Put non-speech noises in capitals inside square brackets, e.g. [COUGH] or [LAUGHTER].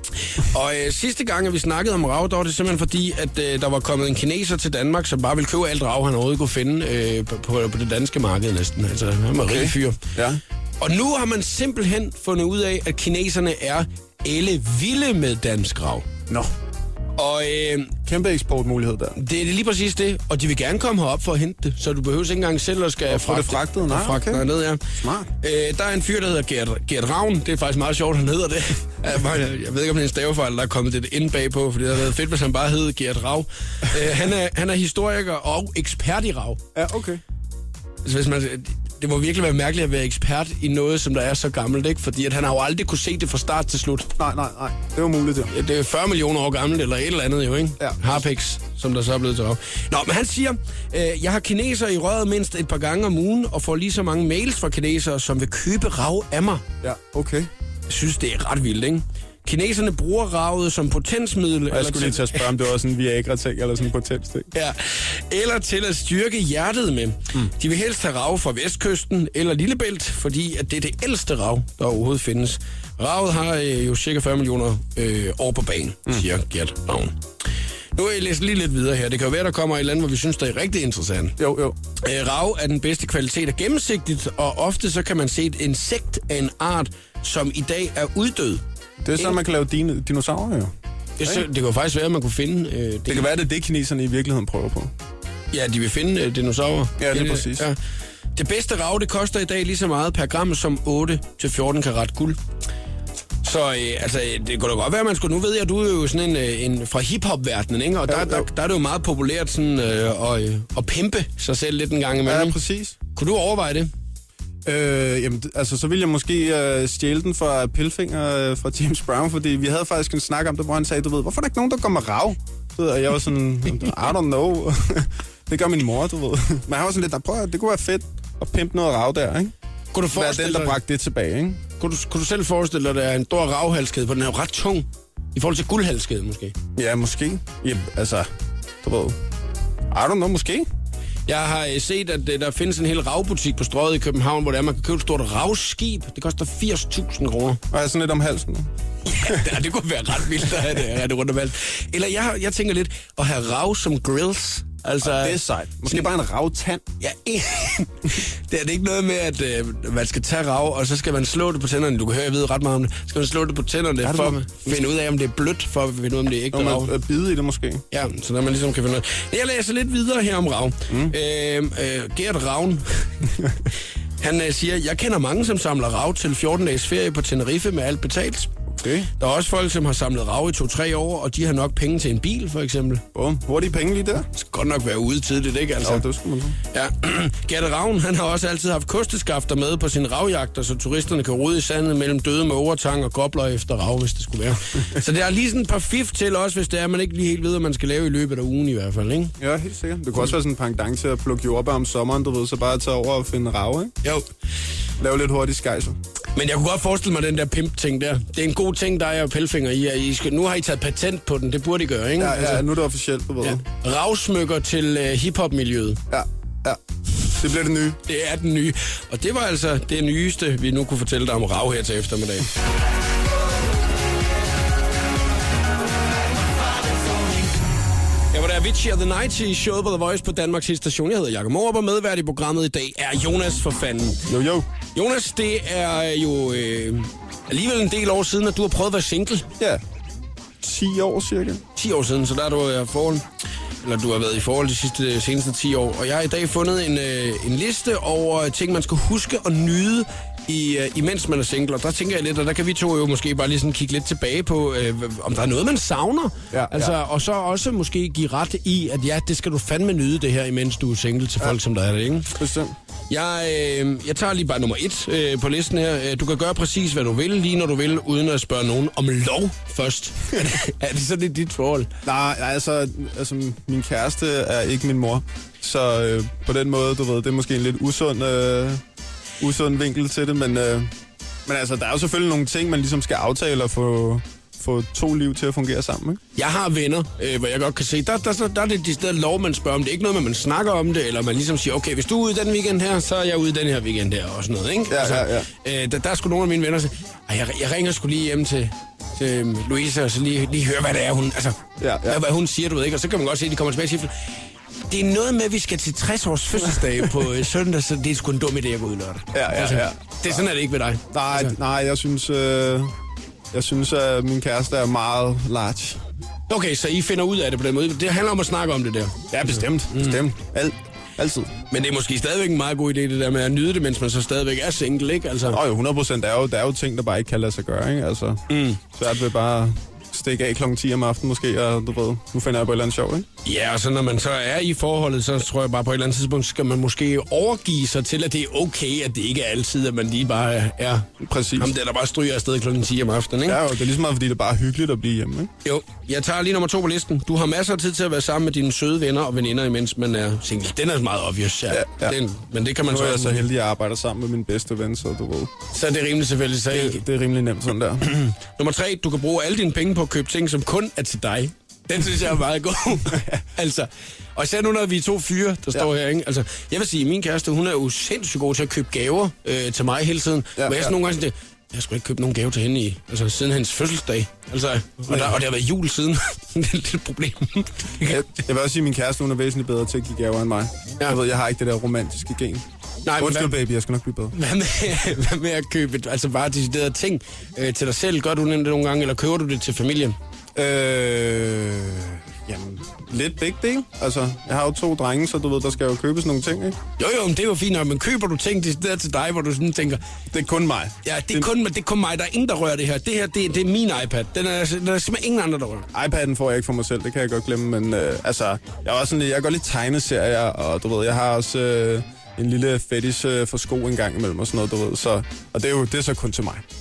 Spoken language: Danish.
Og øh, sidste gang, at vi snakkede om rav, der var det simpelthen fordi, at øh, der var kommet en kineser til Danmark, som bare ville købe alt rav, han overhovedet kunne finde øh, på, på, på det danske marked næsten. Altså, han var okay. rig fyr. Ja. Og nu har man simpelthen fundet ud af, at kineserne er alle vilde med dansk rav. Nå. Og øh, Kæmpe eksportmulighed der. det er lige præcis det, og de vil gerne komme herop for at hente det, så du behøver ikke engang selv at skal Og få det fragtet, nej, og fragte okay. derned, ja. Smart. Øh, der er en fyr, der hedder Gert, Gert Ravn. Det er faktisk meget sjovt, han hedder det. [LAUGHS] Jeg var- jeg ved ikke, om det er en stavefejl, der er kommet det ind bagpå, for det havde været fedt, hvis han bare hed Gert Rav. Øh, han, er, han er historiker og ekspert i rav. Ja, okay. Altså, hvis man, det må virkelig være mærkeligt at være ekspert i noget, som der er så gammelt, ikke? Fordi at han har jo aldrig kunne se det fra start til slut. Nej, nej, nej. Det var muligt, det. Det er 40 millioner år gammelt, eller et eller andet jo, ikke? Ja. Harpex, som der så er blevet til op. Nå, men han siger, øh, jeg har kineser i røret mindst et par gange om ugen, og får lige så mange mails fra kinesere, som vil købe rav af mig. Ja, okay. Jeg synes, det er ret vildt, ikke? Kineserne bruger ravet som potensmiddel. Og jeg skulle lige til at spørge, om det var sådan en Viagra-ting eller sådan en potens-ting. Ja. Eller til at styrke hjertet med. Mm. De vil helst have rav fra vestkysten eller Lillebælt, fordi at det er det ældste rav, der overhovedet findes. Ravet har øh, jo cirka 40 millioner øh, år på banen, mm. siger Gert Ravn. Nu har jeg læst lige lidt videre her. Det kan jo være, der kommer et eller andet, hvor vi synes, det er rigtig interessant. Jo, jo. Øh, rav er den bedste kvalitet og gennemsigtigt, og ofte så kan man se et insekt af en art, som i dag er uddød. Det er sådan, man kan lave dine dinosaurer, jo. Det, så, det kan jo faktisk være, at man kunne finde... Øh, det, Det kan være, det er det, kineserne i virkeligheden prøver på. Ja, de vil finde øh, dinosaurer. Ja, lige Finde- præcis. Det bedste rav, det koster i dag lige så meget per gram som 8-14 karat guld. Så øh, altså, øh, det kunne da godt være, man skulle... Nu ved jeg, du er jo sådan en, øh, en fra hiphop-verdenen, ikke? Og der, Jo, der, jo. der er det jo meget populært sådan, øh, at, øh, at pimpe sig selv lidt en gang Ja, imellem. præcis. kunne du overveje det? Øh, jamen, d- altså, så ville jeg måske øh, stjæle den fra Pilfinger øh, fra James Brown, fordi vi havde faktisk en snak om det, hvor han sagde, du ved, hvorfor er der ikke nogen, der går med rav? Du ved, og jeg var sådan, I don't know. [LAUGHS] det gør min mor, du ved. Men han var sådan lidt, "Nå, prøv at, det kunne være fedt at pimpe noget rav der, ikke? Kunne du, Hvad er den, dig, der bragte det tilbage, ikke? kunne, du, kunne du selv forestille dig, at der er en stor ravhalskæde, for den er jo ret tung i forhold til guldhalskæden måske? Ja, måske. Ja, altså, du ved, I don't know, måske. Jeg har øh, set, at øh, der findes en hel ravbutik på strøget i København, hvor det er, man kan købe et stort ravskib. Det koster 80.000 kroner. Og jeg er sådan lidt om halsen nu. [LAUGHS] ja, det kunne være ret vildt at have det, have det rundt om alt. Eller jeg, har- jeg tænker lidt at have rav som grills. Altså, Det er sejt. Måske bare en ravtand. Ja, [LAUGHS] en- det er det ikke noget med, at øh, man skal tage rav, og så skal man slå det på tænderne. Du kan høre, jeg ved ret meget om det. Så Skal man slå det på tænderne det for må- at finde ud af, om det er blødt, for at finde ud af, om det er ægte Når rav. man øh, bide i det, måske. Ja, så der man ligesom kan finde noget. Jeg læser lidt videre her om Rav. Mm. Øh, øh, Gert Ravn, han øh, siger, jeg kender mange, som samler rav til 14-dages ferie på Tenerife med alt betalt. Okay. Der er også folk, som har samlet rav i 2-3 år, og de har nok penge til en bil, for eksempel. Bum. Hurtige penge lige der. Det skal godt nok være ude tidligt, ikke? Altså, Ja, det skulle man så. Ja, [CLEARS THROAT] Gert Ravn, han har også altid haft kosteskafter med på sin ravjagter, så turisterne kan rode i sandet mellem døde mågertang og gobler efter rav, hvis det skulle være. så der er lige sådan et par fif til også, hvis det er, man ikke lige helt ved, hvad man skal lave i løbet af ugen i hvert fald, ikke? Ja, helt sikkert. Det kunne også være sådan en pangdang til at plukke jordbær om sommeren, du ved, så bare tage over og finde rave, ikke? Jo. Lave lidt hurtigt skejser. Men jeg kunne godt forestille mig den der pimp-ting der. Det er en god ting, der er og pelfinger i. at I skal, nu har I taget patent på den, det burde I gøre, ikke? Ja, ja, nu er det officielt, du ved. Ja. Ravsmykker til øh, hiphop-miljøet. ja, ja. Det bliver det nye. Det er den nye. Og det var altså det nyeste, vi nu kunne fortælle dig om rav her til eftermiddag. Jeg var der Avicii og The Night i showet på The Voice på Danmarks station. Jeg hedder Jakob Morup, og medvært i programmet i dag er Jonas for fanden. Jo, jo. Jonas, det er jo øh, alligevel en del år siden, at du har prøvet at være single. Ja. 10 år cirka. 10 år siden, så der er du i forhold, eller du har været i forhold de sidste, øh, seneste 10 år. Og jeg har i dag fundet en, øh, en liste over ting, man skal huske og nyde, i, øh, imens man er single. Og der tænker jeg lidt, og der kan vi to jo måske bare lige sådan kigge lidt tilbage på, øh, hv- om der er noget, man savner. Ja, altså, ja. Og så også måske give ret i, at ja, det skal du fandme nyde det her, imens du er single til folk, som der er det, ikke? Bestemt. Jeg, øh, jeg tager lige bare nummer et øh, på listen her. Øh, Du kan gøre præcis, hvad du vil, lige når du vil, uden at spørge nogen om lov først. er det så lidt dit forhold? Nej, nej, altså, altså, min kæreste er ikke min mor. Så øh, på den måde, du ved, det er måske en lidt usund, øh, usund vinkel til det, men, øh, men altså, der er jo selvfølgelig nogle ting, man ligesom skal aftale og få, få to liv til at fungere sammen, ikke? Jeg har venner, øh, hvor jeg godt kan se, der, der, der, der er det de steder lov, man spørger om. Det er ikke noget med, man snakker om det, eller man ligesom siger, okay, hvis du er ude den weekend her, så er jeg ude den her weekend her, og sådan noget, ikke? Ja, ja, Øh, der, der er sgu nogle af mine venner, der siger, "Ej, jeg, jeg ringer sgu lige hjem til, til øhm, Louise, og så lige, lige høre, hvad det er, hun, altså, Ja, ja. Hvad, hvad hun siger, du ved ikke, og så kan man godt se, at de kommer tilbage og siger, det er noget med, at vi skal til 60 års fødselsdag på øh, søndag, så det er sgu en dum idé at gå ud lørdag. Altså, Ja, ja, ja. Det er sådan er det ikke ved dig. Nej, Altså, nej, jeg synes, øh, jeg synes, at min kæreste er meget large. Okay, så I finder ud af det på den måde. Det handler om at snakke om det der. Ja, bestemt. Mm. Bestemt. Alt, altid. Men det er måske stadigvæk en meget god idé, det der med at nyde det, mens man så stadigvæk er single, ikke? Altså, Nå jo, 100 procent. Der, er jo- der er jo ting, der bare ikke kan lade sig gøre, ikke? Altså, mm. Svært ved bare at stikke af kl. 10 om aftenen måske, og du ved, nu finder jeg på et eller andet sjov, ikke? ja, og så når man så er i forholdet, så tror jeg bare på et eller andet tidspunkt, skal man måske overgive sig til, at det er okay, at det ikke er altid, at man lige bare er Præcis. ham der, der bare stryger afsted kl. 10 om aftenen, ikke? Ja, jo, det er ligesom meget, fordi det er bare hyggeligt at blive hjemme, ikke? Jo, jeg tager lige nummer to på listen. Du har masser af tid til at være sammen med dine søde venner og veninder, imens man er single. Den er meget obvious, ja. ja. Den, men det kan man Nu så er jeg så også. heldig, at jeg arbejder sammen med min bedste ven, så du ved. Så er det rimelig selvfølgelig. Så ikke. Det er rimelig nemt sådan [CLEARS THROAT] der. Nummer tre, du kan bruge alle dine penge på at købe ting, som kun er til dig. Den synes jeg er meget [LAUGHS] god. altså, og især nu, når vi er to fyre, der står her, ikke? Altså, jeg vil sige, min kæreste, hun er jo sindssygt god til at købe gaver øh, til mig hele tiden. Ja, Ja, men jeg er ja. sådan nogle gange sådan, det, jeg skulle ikke købe nogen gave til hende i, altså siden hendes fødselsdag. Altså, og, der, og det har været jul siden. [LAUGHS] det er lidt et problem. Jeg, jeg vil også sige, at min kæreste hun er væsentligt bedre til at give gaver end mig. Ja. Ja. Jeg ved, jeg har ikke det der romantiske gen. Nej, Nej, men Undskyld, hvad- baby, jeg skal nok blive bedre. Hvad med, [LAUGHS] hvad med at købe altså bare deciderede ting øh, til dig selv? Gør du det nogle gange, eller køber du det til familien? Øh, jamen, lidt begge dele. Altså, jeg har jo to drenge, så du ved, der skal jo købes nogle ting, ikke? Jo, jo, men det er jo fint nok, men køber du ting decideret til dig, hvor du sådan tænker, Det er kun mig. ja, det er kun, det er kun mig, der er ingen, der rører det her. Det her, det, det er min iPad. Den er, altså, den er simpelthen ingen andre, der rører. iPad'en får jeg ikke for mig selv, det kan jeg godt glemme, men øh, altså, jeg er også sådan lidt, jeg kan godt lide tegneserier, og du ved, jeg har også øh, en lille fetish øh, for sko en gang imellem og sådan noget, du ved, så, og det er jo det er så kun til mig.